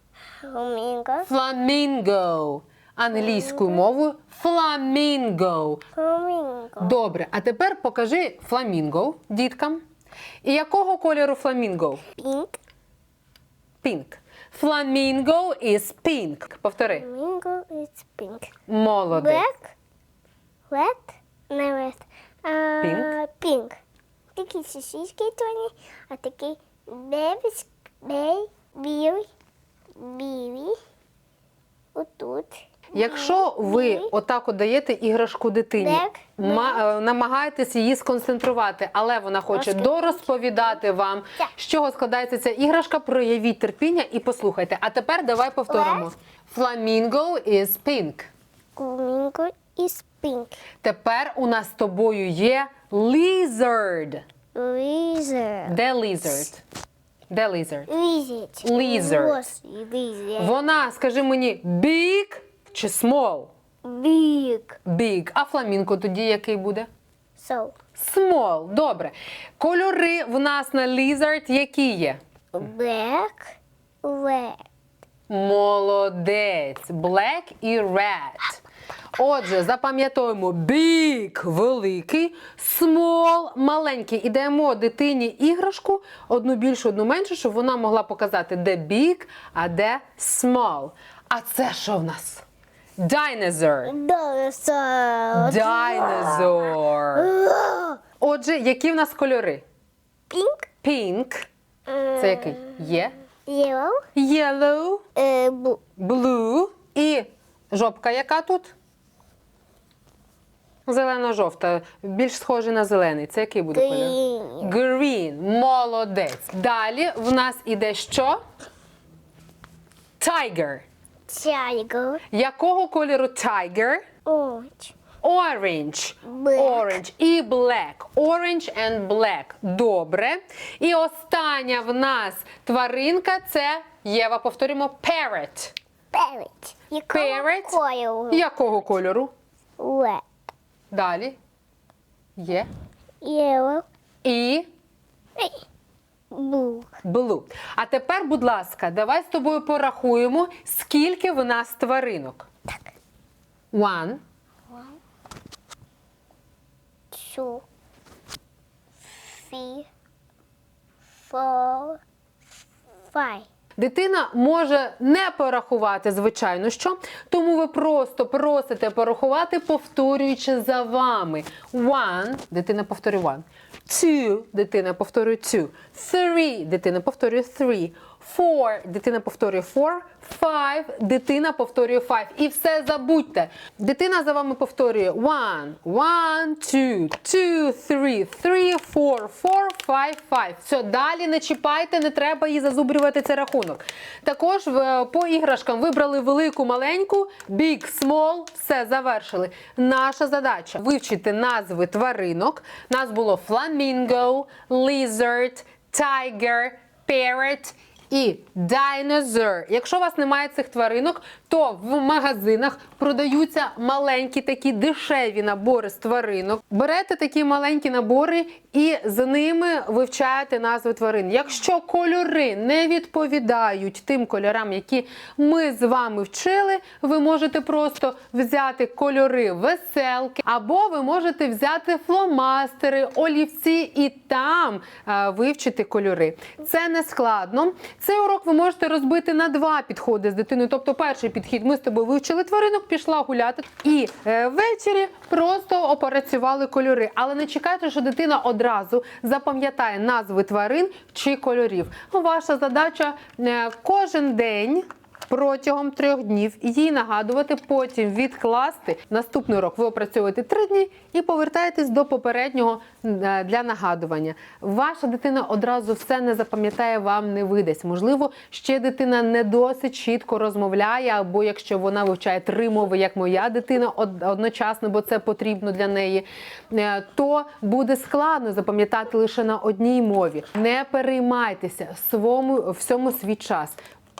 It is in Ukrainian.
Фламінго. Фламінго. Англійською мовою фламінго. Фламінго. Добре, а тепер покажи фламінго діткам. І якого кольору фламінго? Пінк. Pink. Flamingo is pink. Повтори. Фламінго is pink. Молодець. Black. Red. Не red. Pink. Pink. Такі сосиски тоні, а такий бебіс, бей, білий, білий. Отут. Якщо ви отак от даєте іграшку дитині, Так. ма- е, намагаєтесь її сконцентрувати, але вона хоче дорозповідати вам, Так. з чого складається ця іграшка, проявіть терпіння і послухайте. А тепер давай повторимо. Flamingo is pink. Фламінго is pink. Тепер у нас з тобою є lizard. Lizard. Де lizard? Де lizard? Ось lizard. Вона, скажи мені, big чи small? Big. Big. А фламінго тоді який буде? So. Small. Добре. Кольори в нас на lizard які є? Black. Red. Молодець. Black і red. Отже, запам'ятовуємо big великий, small маленький. І даємо дитині іграшку, одну більшу, одну меншу, щоб вона могла показати, де big, а де small. А це що в нас? Dinosaur. Dinosaur. Dinosaur. Отже, які в нас кольори? Pink. Pink. Це який? Є. Yellow. Yellow, Е, blue. blue. І жопка яка тут? Зелено-жовта. Більш схожий на зелений. Це який буде кольор? Green. Green. Молодець. Далі в нас іде що? Tiger. Tiger. Якого кольору tiger? Orange. Orange. Black. Orange і black. Orange and black. Добре. І остання в нас тваринка це Єва, повторюємо, parrot. Parrot. Якого Parrot. кольору? Якого кольору? Red. Далі. Є. Yellow. І Blue. blue. А тепер, будь ласка, давай з тобою порахуємо, скільки в нас тваринок. Так. One, Two. Three. Four. Five. Дитина може не порахувати, звичайно що, тому ви просто просите порахувати, повторюючи за вами. One, дитина повторює one. Two, дитина повторює two. Three, дитина повторює three. Four, дитина повторює four. Five, дитина повторює five. І все забудьте. Дитина за вами повторює one, one, two, two, three, three, four, four, five, five. Все, далі не чіпайте, не треба їй зазубрювати цей рахунок. Також по іграшкам вибрали велику, маленьку, big, small, все, завершили. Наша задача вивчити назви тваринок. Нас було flamingo, lizard, tiger, parrot і dinosaur. Якщо у вас немає цих тваринок, то в магазинах продаються маленькі такі дешеві набори з тваринок. Берете такі маленькі набори і з ними вивчаєте назви тварин. Якщо кольори не відповідають тим кольорам, які ми з вами вчили, ви можете просто взяти кольори веселки, або ви можете взяти фломастери, олівці і там е, вивчити кольори. Це не складно. Цей урок ви можете розбити на два підходи з дитиною. Тобто, перший підхід ми з тобою вивчили тваринок, пішла гуляти, і е, ввечері просто опрацювали кольори. Але не чекайте, що дитина одразу запам'ятає назви тварин чи кольорів. Ваша задача е, кожен день протягом трьох днів їй нагадувати, потім відкласти. Наступний урок ви опрацьовуєте три дні і повертаєтесь до попереднього е, для нагадування. Ваша дитина одразу все не запам'ятає, вам не видасть. Можливо, ще дитина не досить чітко розмовляє, або якщо вона вивчає три мови, як моя дитина, одночасно, бо це потрібно для неї, е, то буде складно запам'ятати лише на одній мові. Не переймайтеся свому всьому свій час.